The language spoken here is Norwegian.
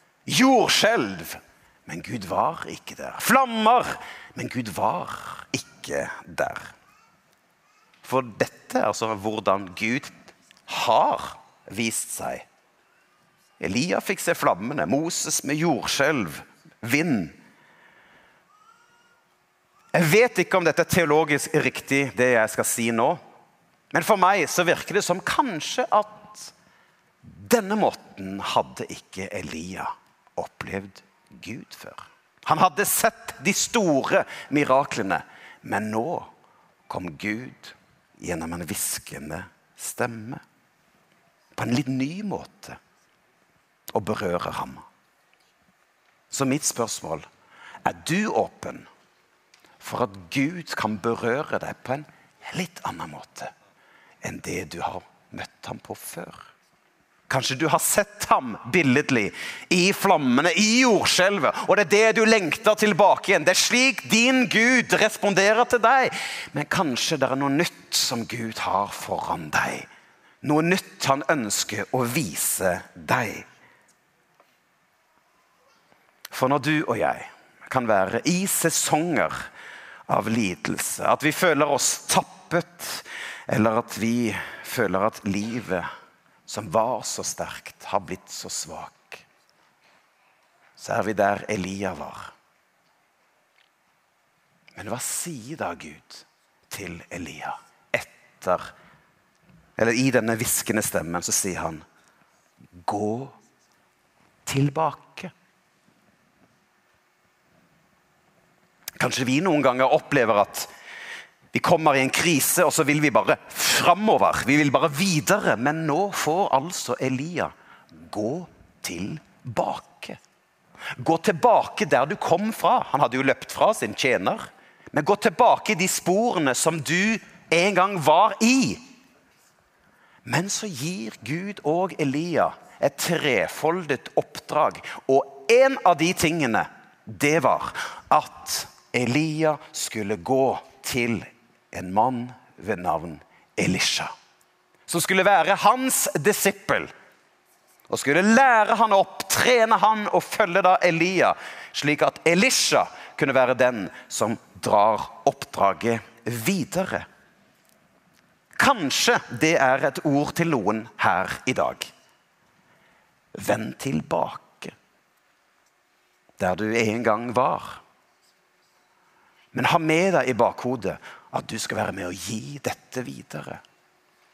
Jordskjelv. Men Gud var ikke der. Flammer. Men Gud var ikke der. For dette er altså hvordan Gud har vist seg. Elia fikk se flammene, Moses med jordskjelv, vind. Jeg vet ikke om dette er teologisk riktig, det jeg skal si nå. Men for meg så virker det som kanskje at denne måten hadde ikke Elia opplevd Gud før. Han hadde sett de store miraklene, men nå kom Gud gjennom en hviskende stemme. På en litt ny måte og berører ham. Så mitt spørsmål er du åpen for at Gud kan berøre deg på en litt annen måte enn det du har møtt ham på før? Kanskje du har sett ham billedlig i flammene, i jordskjelvet. Og det er det du lengter tilbake igjen. Det er slik din Gud responderer til deg. Men kanskje det er noe nytt som Gud har foran deg. Noe nytt han ønsker å vise deg. For når du og jeg kan være i sesonger av lidelse, at vi føler oss tappet, eller at vi føler at livet som var så sterkt, har blitt så svak. Så er vi der Elia var. Men hva sier da Gud til Elia etter Eller i denne hviskende stemmen så sier han Gå tilbake. Kanskje vi noen ganger opplever at vi kommer i en krise, og så vil vi bare framover. Vi vil bare videre. Men nå får altså Elia gå tilbake. Gå tilbake der du kom fra. Han hadde jo løpt fra sin tjener. Men gå tilbake i de sporene som du en gang var i. Men så gir Gud og Elia et trefoldet oppdrag. Og en av de tingene, det var at Elia skulle gå til en mann ved navn Elisha. Som skulle være hans disippel. og skulle lære han opp, trene han og følge da Elia, slik at Elisha kunne være den som drar oppdraget videre. Kanskje det er et ord til noen her i dag. Vend tilbake der du en gang var. Men ha med deg i bakhodet at du skal være med å gi dette videre.